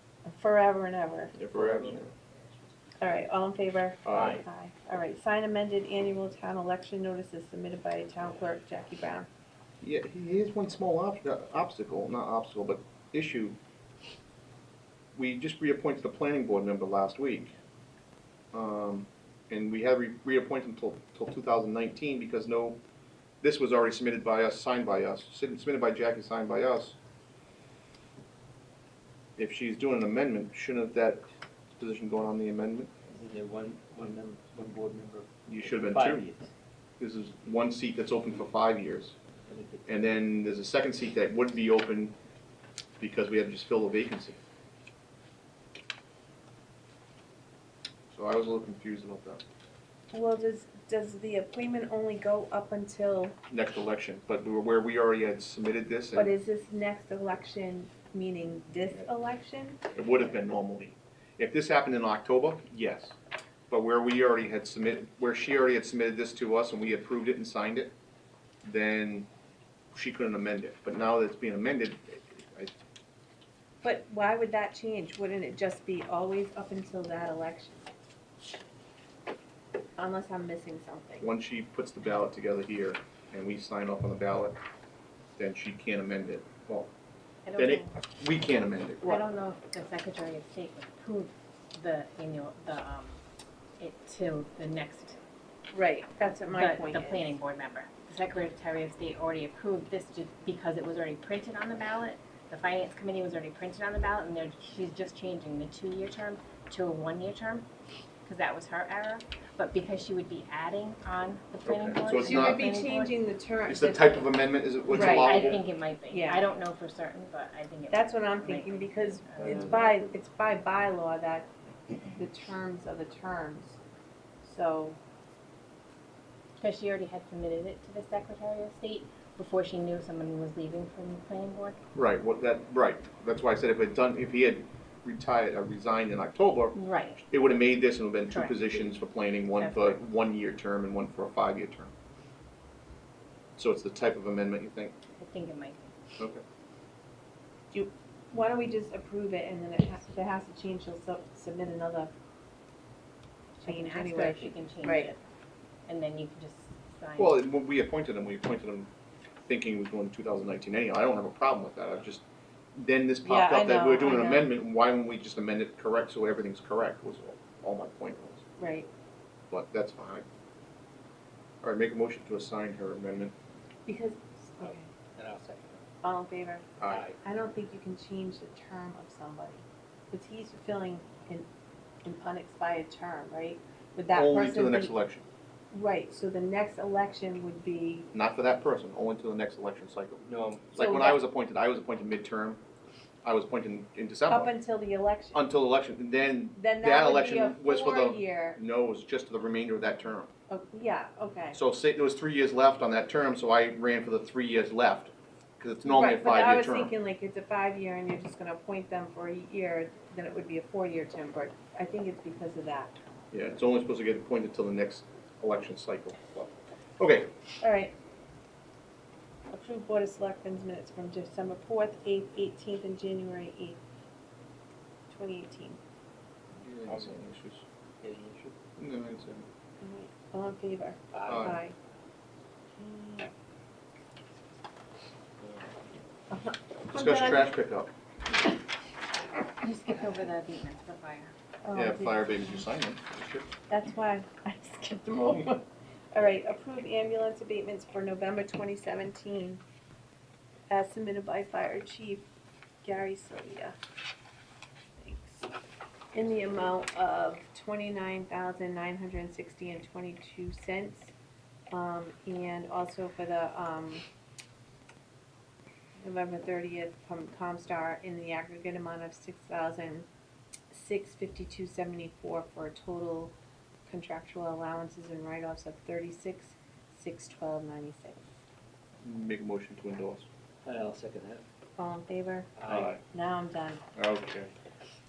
forever and ever. Forever. All right, all in favor? Aye. Aye. All right, sign amended annual town election notices submitted by town clerk Jackie Brown. Yeah, he has one small ob- uh, obstacle, not obstacle, but issue. We just reappointed the planning board member last week. Um, and we had re- reappointed until, till two thousand nineteen because no, this was already submitted by us, signed by us, sit- submitted by Jackie, signed by us. If she's doing an amendment, shouldn't that position go on the amendment? Isn't there one, one member, one board member? You should have Five been two. years. This is one seat that's open for five years. I think it- And then there's a second seat that would be open because we had to just fill the vacancy. So I was a little confused about that, Well, does, does the appointment only go up until, next election, but we were where we already had submitted this but and is this next election, meaning this election? it would have been normally. If this happened in October, yes, but where we already had submitted, where she already had submitted this to us and we approved it and signed it, then she couldn't amend it, but now that it's being amended, I, But why would that change? Wouldn't it just be always up until that election? Unless I'm missing something. Once she puts the ballot together here and we sign off on the ballot, then she can't amend it. Well, I don't then it, know, we can't amend it. I don't know if the Secretary of State would approve the annual, the, um, it to the next, Right, that's what my the, point the is. planning board member. The Secretary of State already approved this just because it was already printed on the ballot. The Finance Committee was already printed on the ballot, and they're, she's just changing the two-year term to a one-year term, because that was her error. But because she would be adding on the planning Okay, board. so it's You would not- be planning board- changing the term. It's the type of amendment, is it what's Right, I allowable? think it might be. Yeah. I don't know for certain, but I think it. That's what I'm thinking, because it's by, it's by bylaw that the terms are the terms. So, Because she already had submitted it to the Secretary of State before she knew someone was leaving from the planning board. Right, what that, right. That's why I said if it done, if he had retired, uh, resigned in October, Right. it would have made this and would have been two Correct. positions for planning, one for one-year term and one for a five-year term. So it's the type of amendment you think? I think it might Okay. why don't we just approve it, and then it has, if it has to change, she'll sub- submit another be. She change can ask her anyway. if she can change Right. it. And then you can just sign. Well, it- when we appointed him, we appointed him thinking he was going to 2019 anyhow. I don't have a problem with that. I just, then this popped Yeah, I up that we know, we're doing I an know. amendment, and why wouldn't we just amend it correct so everything's correct was all, all my point was. Right, But that's fine. All right, make a motion to assign her amendment. because, okay, And I'll second all in favor? it. Aye. I don't think you can change the term of somebody, because he's fulfilling an, an unexpired term, right? Would that Only to the person next be, election. right, so the next election would be, Not for that person, only to the next election cycle. No, It's Like So when I that- was appointed, I was appointed midterm. I was appointed in up December, until the election. until election. And then, Then That that would election be a was for the- four-year, no, it was just the remainder of that term. oh, yeah, okay. So say there was three years left on that term, so I ran for the three years left, because it's normally a five-year Right, but I was term. thinking like it's a five-year and you're just gonna appoint them for a year, then it would be a four-year term, but I think it's because of that. Yeah, it's only supposed to get appointed till the next election cycle. Okay, All right. Approved Board of Selectmen's minutes from December fourth, eighth, eighteenth, and January eighth, twenty eighteen. I'll second. any issue? No, I didn't say All in favor? Aye. Aye. Aye. that. I'm Discuss done. trash pickup. it. You skipped over the abatements for fire. Oh, Yeah, did- fire babies, you sign them. That's why I skipped them over. All right, approve ambulance abatements for November twenty seventeen, as submitted by Fire Chief Gary Sylvia. Thanks. In the amount of twenty-nine thousand nine hundred and sixty and twenty-two cents. Um, and also for the, um, November thirtieth from Comstar in the aggregate amount of six thousand six fifty-two seventy-four for a total contractual allowances and write-offs of thirty-six, six twelve ninety-six. Make a motion to endorse. And I'll second All in favor? that. Aye. Now I'm done. Okay.